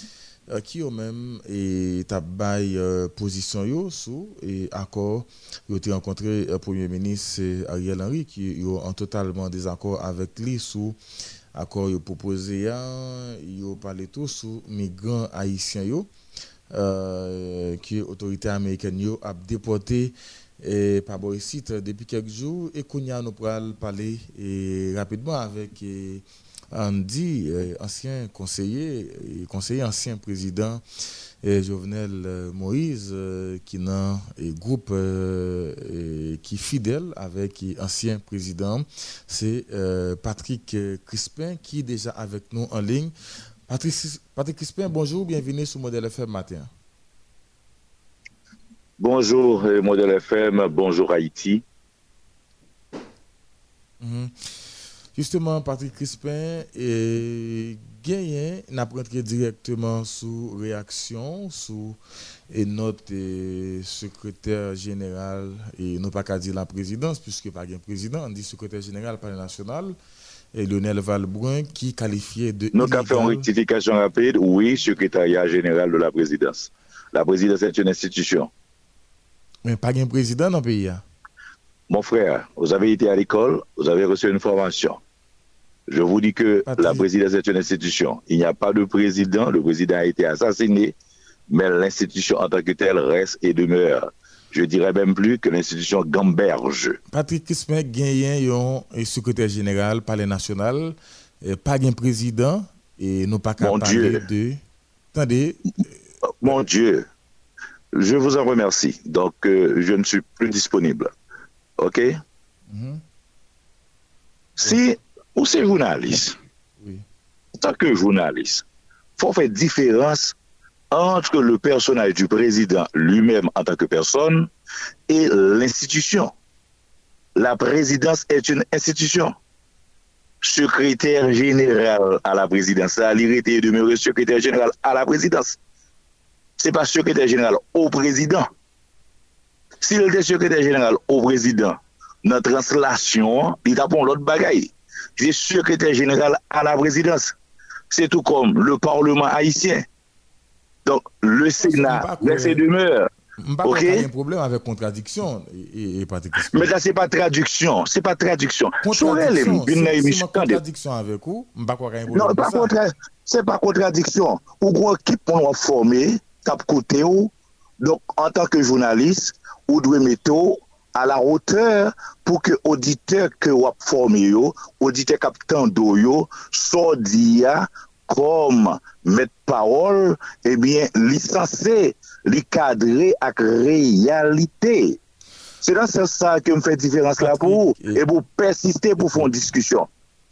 euh, qui ont même et euh, position yo sous et accord ont rencontré le premier ministre Ariel Henry qui ont en totalement désaccord avec lui sous accord yo proposé ils ont parlé tout sous migrants haïtiens yo qui autorité américaine yo a déporté et par site depuis quelques jours et qu'on nous pourrons parler et rapidement avec Andy ancien conseiller et conseiller ancien président et Jovenel Moïse qui est un groupe qui est fidèle avec ancien président c'est Patrick Crispin qui est déjà avec nous en ligne. Patrick, Patrick Crispin bonjour bienvenue sur Modèle FM matin Bonjour Modèle FM, bonjour Haïti. -hmm. Justement, Patrick Crispin et Gayen n'a directement sous réaction, sous et notre secrétaire général, et non pas qu'à dire la présidence, puisque pas un président, on dit secrétaire général par national, et Lionel Valbrun, qui qualifiait de. Nous avons fait une rectification rapide, oui, secrétariat général de la présidence. La présidence est une institution. Mais pas un président dans le pays. Hein? Mon frère, vous avez été à l'école, vous avez reçu une formation. Je vous dis que la présidence est une institution. Il n'y a pas de président. Le président a été assassiné, mais l'institution en tant que telle reste et demeure. Je dirais même plus que l'institution gamberge. Patrick Kismet Gagnon est secrétaire général palais national, pas un président et nous pas Mon Dieu. de. Attendez. Mon Dieu, je vous en remercie. Donc, euh, je ne suis plus disponible. OK? Mhm. Si ou c'est journaliste, en tant que journaliste, il faut faire différence entre le personnage du président lui-même en tant que personne et l'institution. La présidence est une institution. Secrétaire général à la présidence, ça a de demeurer secrétaire général à la présidence. Ce n'est pas secrétaire général au président. S'il était secrétaire général au président, notre translation, il a pour l'autre bagaille c'est secrétaire général à la présidence. C'est tout comme le Parlement haïtien. Donc, le Sénat et demeure. Ok? Il y a un problème avec contradiction. Et, Mais là, ce n'est pas traduction. Ce n'est pas traduction. Contradiction. C'est contradiction avec vous. Non, pas ce n'est pas contradiction. Ou quoi qui pour former, kap kote ou, donk an tanke jounalist, ou dwe meto a la roteur pou ke odite ke wap forme yo, odite kap tando yo, so di ya kom met parol, ebyen eh lisanse, li kadre ak realite. Se dan se sa ke m fè diferans la pou, e pou persiste pou fon diskusyon.